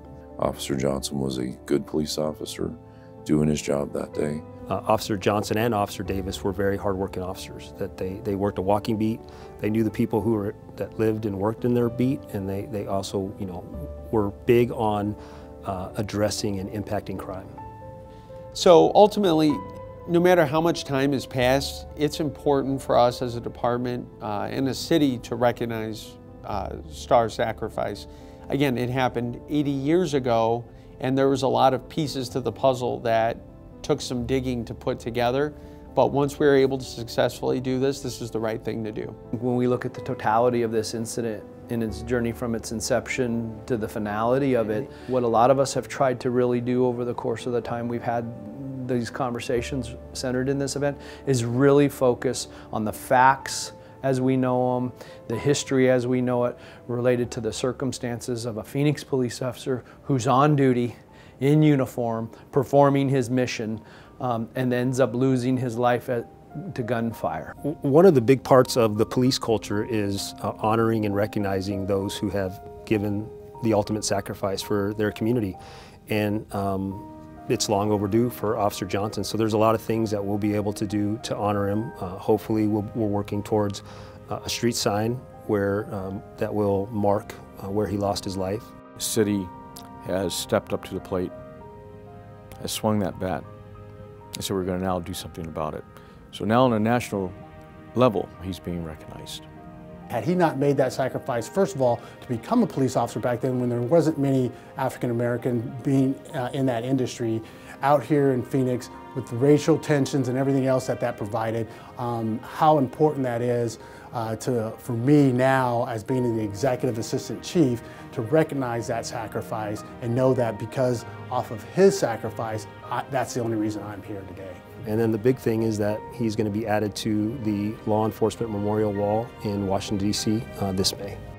Officer Johnson was a good police officer doing his job that day. Uh, officer Johnson and Officer Davis were very hardworking officers. That they, they worked a walking beat. They knew the people who were that lived and worked in their beat, and they, they also you know were big on uh, addressing and impacting crime. So ultimately, no matter how much time has passed, it's important for us as a department uh, and a city to recognize uh, Star's sacrifice. Again, it happened 80 years ago, and there was a lot of pieces to the puzzle that took some digging to put together. But once we were able to successfully do this, this is the right thing to do. When we look at the totality of this incident in its journey from its inception to the finality of it, what a lot of us have tried to really do over the course of the time we've had these conversations centered in this event is really focus on the facts as we know them, the history as we know it, related to the circumstances of a Phoenix police officer who's on duty in uniform, performing his mission, um, and ends up losing his life at, to gunfire. One of the big parts of the police culture is uh, honoring and recognizing those who have given the ultimate sacrifice for their community. And um, it's long overdue for Officer Johnson. So there's a lot of things that we'll be able to do to honor him. Uh, hopefully we we are working towards uh, a street sign where um, that will mark uh, where he lost his life. The city has stepped up to the plate has swung that bat. And so we're going to now do something about it. So now on a national level, he's being recognized. Had he not made that sacrifice, first of all, to become a police officer back then when there wasn't many African American being uh, in that industry, out here in Phoenix with the racial tensions and everything else that that provided, um, how important that is uh, to, for me now as being the executive assistant chief to recognize that sacrifice and know that because off of his sacrifice, I, that's the only reason I'm here today. And then the big thing is that he's going to be added to the Law Enforcement Memorial Wall in Washington, D.C. Uh, this May.